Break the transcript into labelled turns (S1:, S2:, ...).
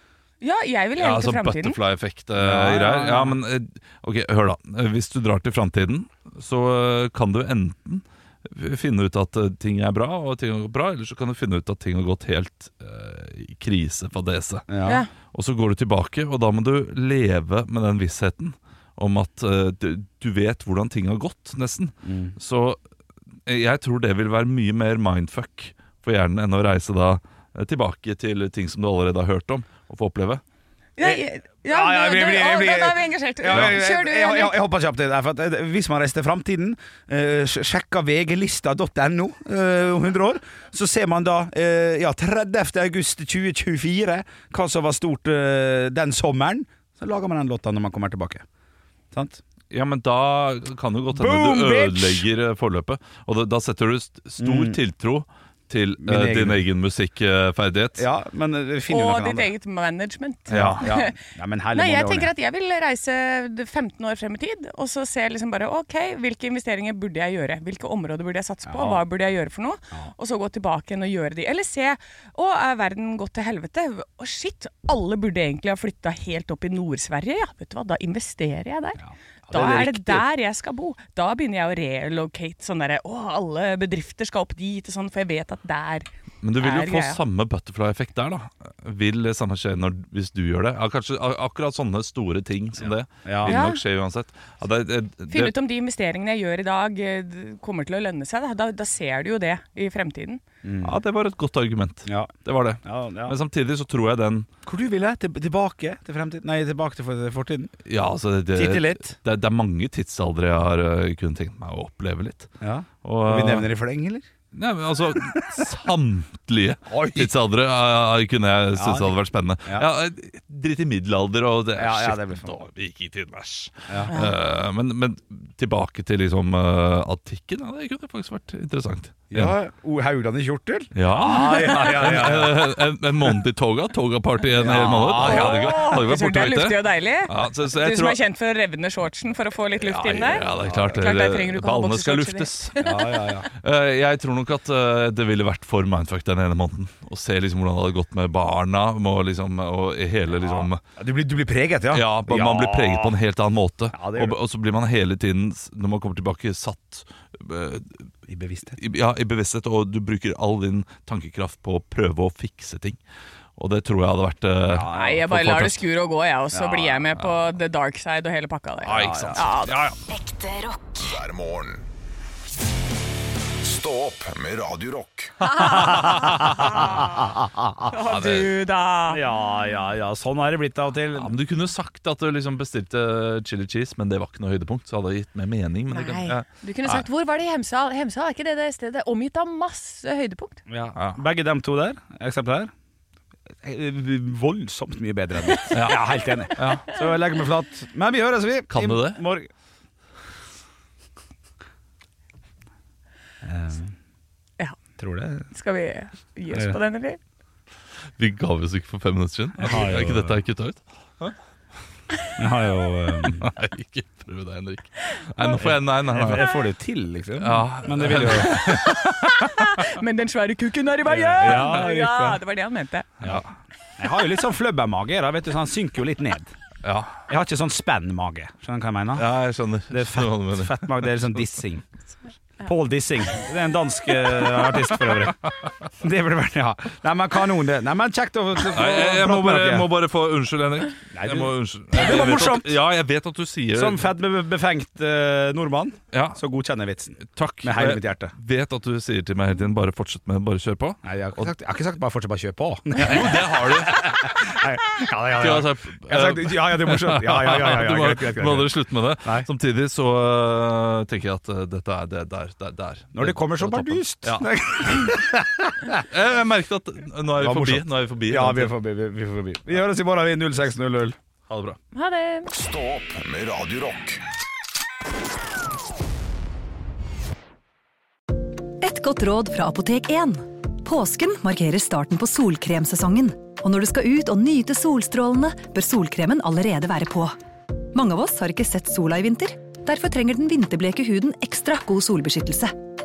S1: Ja, jeg vil
S2: Ja,
S1: gjerne
S2: altså
S1: til fremtiden.
S2: butterfly-effekt-greier. Ja,
S3: ja, ja.
S2: men eh, ok, hør da. Eh, Hvis du drar til framtiden, så eh, kan du enten finne ut at eh, ting er bra, og ting har gått bra, eller så kan du finne ut at ting har gått helt eh, i krisefadese.
S1: Ja.
S2: Og så går du tilbake, og da må du leve med den vissheten om at eh, du, du vet hvordan ting har gått, nesten.
S3: Mm.
S2: Så eh, jeg tror det vil være mye mer mindfuck for hjernen enn å reise da eh, tilbake til ting som du allerede har hørt om, og få oppleve.
S1: Ja, jeg- ja,
S3: Ja, ja,
S1: det-
S3: jeg blir-
S1: det-
S3: jeg
S1: å,
S3: blir-
S1: da- Da er vi engasjert.
S3: Ja, jeg, jeg,
S1: Kjør du,
S3: jeg, jeg,
S1: Henrik.
S3: jeg hopper kjapt i det. her, For at, eh, hvis man reiser til framtiden, eh, sj- sjekker vglista.no eh, om 100 år, så ser man da eh, ja, 30. august 2024 hva som var stort eh, den sommeren. Så lager man den låta når man kommer tilbake. Sant?
S2: Ja, men da kan det godt hende
S3: Boom, bitch!
S2: du
S3: Mm.
S2: ødelegger eh, forløpet. Og da, da setter du st stor tiltro til
S3: Min
S2: eh,
S3: egen.
S2: din egen musikkferdighet.
S3: Ja, men eh, vi finner
S1: og
S3: noen
S1: ditt
S3: andre.
S1: eget management.
S3: Ja, ja. ja men herlig
S1: Nei,
S3: må
S1: jeg
S3: det ordne.
S1: tenker at jeg vil reise 15 år frem i tid, og så se liksom bare OK, hvilke investeringer burde jeg gjøre? Hvilke områder burde jeg satse på? Hva burde jeg gjøre for noe? Og så gå tilbake igjen og gjøre de. Eller se Å, er verden gått til helvete? Å, shit, alle burde egentlig ha flytta helt opp i Nord-Sverige, ja. Vet du hva, da investerer jeg der.
S3: Ja, det
S1: Da
S3: er
S1: er det
S3: riktig.
S1: der jeg skal bo. Da begynner jeg å relocate sånn derre Å, alle bedrifter skal opp dit og sånn, for jeg vet at der
S2: Men du vil jo
S1: er
S2: få
S1: greia.
S2: samme butterfly-effekt der, da. Vil det samme skje når, hvis du gjør det? Ja, kanskje a- akkurat sånne store ting som det
S1: Ja.
S2: vil
S1: Ja.
S2: nok skje uansett. Ja, det, det,
S1: Finne ut
S2: det,
S1: om de investeringene jeg gjør i dag, eh, d- kommer til å lønne seg. Da, da, da ser du jo det i fremtiden.
S2: ja, det var et godt argument. Det var det. Men samtidig så tror jeg den
S3: Hvor du ville? Til, tilbake til fremtiden? Nei, tilbake til for- fortiden?
S2: Ja, altså det, det,
S3: Titte
S2: det,
S3: litt.
S2: det er mange tidsaldre jeg har øh, kunnet tenkt meg å oppleve litt.
S3: Ja.
S2: Og,
S3: Og vi
S2: øh,
S3: nevner i fleng, eller?
S2: Nei, men altså Samtlige tidsaldre ja, ja, kunne jeg
S3: Ja.
S2: synes hadde vært spennende. Ja.
S3: Ja.
S2: Dritt i middelalder og det,
S3: Ja, ja, det blir
S2: shit,
S3: for-
S2: da, vi gikk hit i univers.
S3: Ja.
S2: Eh, men, men tilbake til liksom eh, antikken. Ja, det kunne faktisk vært interessant.
S3: Ja, O. Haugland i kjortel?
S2: Ja,
S3: Ah, ja, ja, ja, ja.
S2: En, en, en måned i toga. Toga-party en hel
S3: Ja,
S2: måned.
S3: ja.
S2: Hadde ikke- hadde ikke vært
S1: det er
S2: borte
S1: luftig og deilig.
S2: Ja, så, så
S1: du
S2: jeg
S1: som
S2: tror
S1: er kjent for å revne shortsen for å få litt luft inn der.
S2: ja, det er klart.
S1: der
S2: det-
S1: trenger du ikke ha
S2: ballene skal luftes.
S1: boksershorts i det.
S2: Eh, jeg tror nok at eh, det ville vært for mindfuck den ene måneden. Å se liksom hvordan det hadde gått med barna må liksom, og hele liksom
S3: Du blir, du blir preget, ja.
S2: Ja, ba- man blir preget på en helt annen måte.
S3: det gjør
S2: og,
S3: du.
S2: og så blir man hele tiden, s- når man kommer tilbake, satt eh,
S3: I bevissthet.
S2: i- ja, i bevissthet, og du bruker all din tankekraft på å prøve å fikse ting. Og det tror jeg hadde vært eh,
S1: Nei, jeg
S2: for
S1: bare lar det
S2: fortøft.
S1: skure og gå, jeg, og så
S2: Ja,
S1: blir jeg med på the dark side og hele pakka der.
S2: Ja, ikke sant. Ja,
S4: Ekte rock. Hver morgen. Stå opp med Radio Rock.
S1: Å, du da.
S3: Ja, ja, ja. Sånn er det blitt av og til.
S2: Ja, men du kunne sagt at du liksom bestilte chili cheese, men det var ikke noe høydepunkt. Så hadde det gitt mer mening. Men det kan,
S1: Nei. Du kunne sagt 'hvor var det i Hemsedal'? Hemsedal er ikke det, det stedet omgitt av masse høydepunkt.
S3: Ja. Begge dem to der, eksept her eh, Voldsomt mye bedre enn mitt.
S2: Ja.
S3: Ja, helt enig. Så jeg legger meg flat. Men vi høres, vi.
S2: Kan du det?
S3: Morgen.
S1: Ja.
S3: Tror det.
S1: Skal vi gi oss på den, eller?
S2: Vi ga oss ikke for fem minutter siden.
S3: Jeg har jo-
S2: Er ikke dette kutta ut?
S3: Jeg har jo eh,
S2: Nei, ikke prøv det, Henrik. Nei, nå får jeg Nei, nei,
S3: jeg,
S2: nei.
S3: jeg får det jo til, liksom.
S2: Ja.
S3: Men det vil jo
S1: Men den svære kukken er i veien!
S3: Ja, riktig.
S1: Ja, det var det han mente.
S2: Ja.
S3: Jeg har jo litt sånn fløbbermage, da, vet du, så han synker jo litt ned.
S2: ja.
S3: Jeg har ikke sånn spennmage. Skjønner du hva jeg mener?
S2: ja jeg skjønner.
S3: Det er
S2: Skjønner hva du
S3: fett,
S2: mener.
S3: fettmage, det er sånn dissing. Paul Dissing. Det er en dansk eh, artist, for øvrig. Det burde vært, ja. Nei, men kanon, det. Nei, men kjekt å få
S2: Nei, jeg, jeg, må
S3: prate med
S2: bare, jeg
S3: dere.
S2: må bare få Unnskyld, Henrik.
S3: Nei, du-
S2: Jeg må unnskyld.
S3: Det var
S2: Jeg vet at-
S3: morsomt.
S2: Ja, jeg vet at du sier
S3: Som Sånn fettbefengt eh, nordmann,
S2: ja,
S3: så godkjenner jeg vitsen.
S2: Takk.
S3: Med hele
S2: Og
S3: mitt hjerte.
S2: Jeg vet at du sier til meg hele tiden 'bare fortsett med det, bare kjør på'.
S3: Nei, jeg har ikke sagt, jeg har ikke sagt bare fortsett, bare kjør på.
S2: Jo, det har du.
S3: Nei, ja, ja,
S2: Ja,
S3: ja.
S2: altså,
S3: Jeg har sagt,
S2: eh,
S3: ja, ja, det er morsomt. Ja, ja, ja. ja,
S2: du
S3: ja,
S2: må,
S3: greit, greit,
S2: du må
S3: greit,
S2: aldri slutte med det.
S3: Nei.
S2: Samtidig så øh, tenker jeg at øh, dette er det der, der, der.
S3: Når det kommer så
S2: var toppen.
S3: bardust.
S2: Ja. Jeg, jeg merket at nå er
S3: Det var
S2: vi forbi.
S3: morsomt.
S2: Nå er vi forbi.
S3: Ja, vi er forbi. Vi, vi, er forbi. vi høres i morgen, vi. 06.00.
S2: Ha det bra.
S1: Ha det.
S4: Stå opp med Radio Rock.
S5: Et godt råd fra Apotek 1. Påsken markerer starten på solkremsesongen. Og når du skal ut og nyte solstrålene, bør solkremen allerede være på. Mange av oss har ikke sett sola i vinter. Derfor trenger den vinterbleke huden ekstra god solbeskyttelse.